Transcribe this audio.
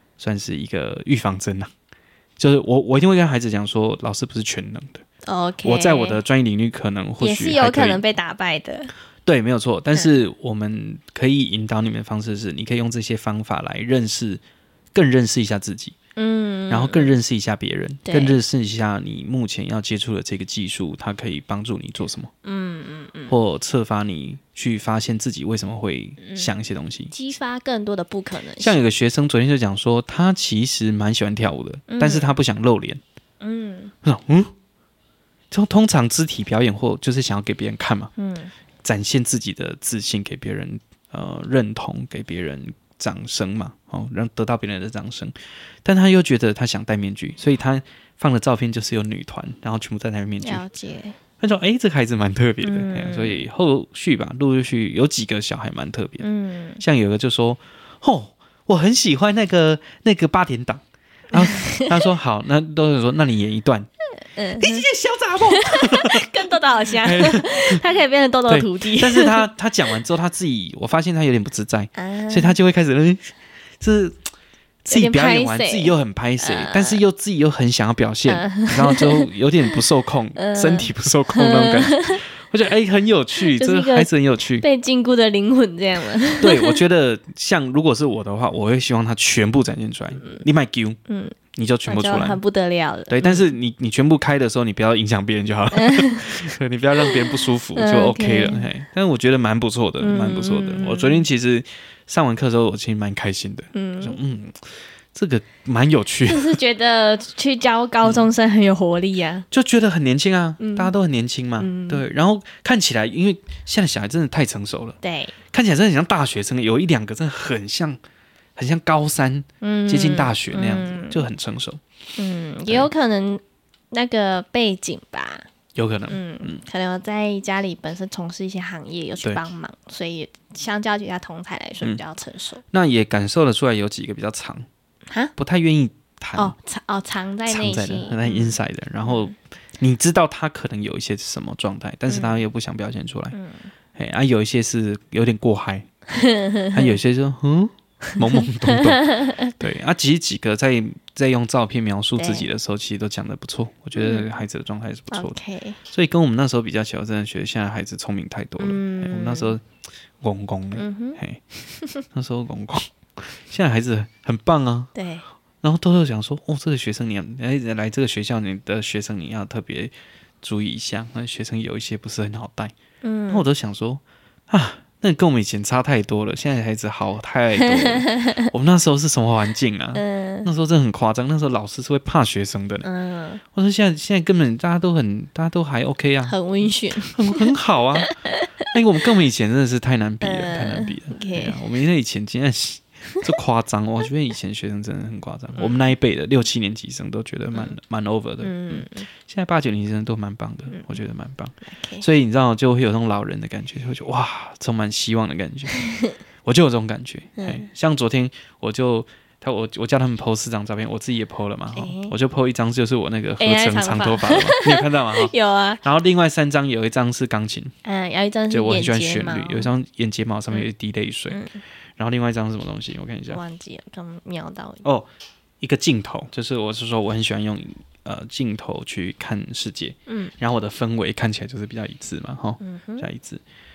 算是一个预防针啊。就是我，我一定会跟孩子讲说，老师不是全能的。 ，OK，我在我的专业领域可能或也许是还有可可以能被打败的，对，没有错。但是我们可以引导你们的方式是，你可以用这些方法来认识，更认识一下自己。嗯，然后更认识一下别人，对更认识一下你目前要接触的这个技术，它可以帮助你做什么，嗯嗯嗯，或策发你去发现自己为什么会想一些东西。激发更多的不可能像性，有个学生昨天就讲说，他其实蛮喜欢跳舞的，但是他不想露脸。嗯，我说嗯，通通常肢体表演或就是想要给别人看嘛，嗯展现自己的自信，给别人呃认同，给别人掌声嘛，哦，让得到别人的掌声。但他又觉得他想戴面具，所以他放的照片就是有女团，然后全部戴那个面具。了解，他说：“哎、这个孩子蛮特别的。嗯哎所以后续吧，陆陆续续有几个小孩蛮特别的，嗯，像有个就说：“哦，我很喜欢那个那个八点档。”然后 他说：“好，那都是说，那你演一段。嗯你这些小杂货。 跟豆豆好像，他可以变成豆豆的徒弟，但是他他讲完之后，他自己我发现他有点不自在，啊所以他就会开始，嗯就是自己表演完，有点拍自谁己又很拍谁嗯，但是又自己又很想要表现， 然后就有点不 受控，嗯身体不受控那种感觉。我觉得哎、很有趣，就这是一个个孩子很 有趣。被禁锢的灵魂这样了，对，我觉得像如果是我的话，我会希望他全部展现出来。你买 Q，嗯，你就全那部出就来很。不得了了。对，但是你你全部开的时候，你不要影响别人就好了， 对你不要让别人 不舒服嗯就 OK 了。 OK 嘿，但是我觉得蛮不错的，嗯蛮不错的嗯。我昨天其实上完课之后，我其实蛮开心的，我说嗯，嗯，这个蛮有趣，就是觉得去教高中生很有活力啊。 就觉得很年轻啊，嗯大家都很年轻嘛，嗯对。然后看起来，因为现在小孩真的太成熟了，对，看起来真的很像大学生，有一两个真的很像，很像高三嗯，接近大学那样子，嗯就很成熟，嗯，对也有可能那个背景吧，有可能。嗯，可能我在家里本身从事一些行业，有去对帮忙，所以相较其他同才来说比嗯较成熟。那也感受得出来，有几个比较长，哈，不太愿意谈。哦，藏哦，藏在嗯藏内在心嗯的，，很 inside 的。然后你知道他可能有一些什么状态，但是他又不想表现出来。嗯，哎，啊，有一些是有点过嗨，他、有些就嗯懵懵懂懂。对，啊，其实几个在在用照片描述自己的时候，其实都讲的不错。我觉得孩子的状态是不错的， OK，所以跟我们那时候比较起来，我真的觉得现在孩子聪明太多了。哎我们那时候公公的，嗯哼，嘿， 那时候公公，现在孩子很棒啊。对，然后豆豆想说，哦，这个学生你要哎来这个学校，你的学生你要特别注意一下，那学生有一些不是很好带。嗯那、我都想说啊，那跟我们以前差太多了，现在孩子好太 多了。我们那时候是什么环境啊？嗯那时候真的很夸张，那时候老师是会怕学生的呢。嗯，我说现在现在根本大家都很，大家都还 OK 啊，很温驯很很好啊。那个我们跟我们以前真的是太难比了，嗯太难比了。对，OK，啊，我们那以前真的是这夸张，我觉得以前学生真的很夸张。我们那一辈的六七年级生都觉得蛮蛮 over 的，嗯现在八九年级生都蛮棒的，我觉得蛮棒。 ，OK，所以你知道，就会有那种老人的感觉，就会觉得哇，充满希望的感觉。我就有这种感觉，哎，像昨天我就。他我我叫他们 PO 四张照片，我自己也 PO 了嘛，哈哎我就 PO 一张就是我那个合 AI 成长头发的嘛，你有看到吗？哈有啊，然后另外三张有一张是钢琴，嗯，有一张是就我眼很喜欢睫旋毛，律，有一张眼睫毛上面有一滴泪水，嗯然后另外一张是什么东西？我看一下，忘记了，刚瞄到一个，哦，一个镜头，就是我是说我很喜欢用呃镜头去看世界，嗯，然后我的氛围看起来就是比较一致嘛，哈，嗯比哼，较一致。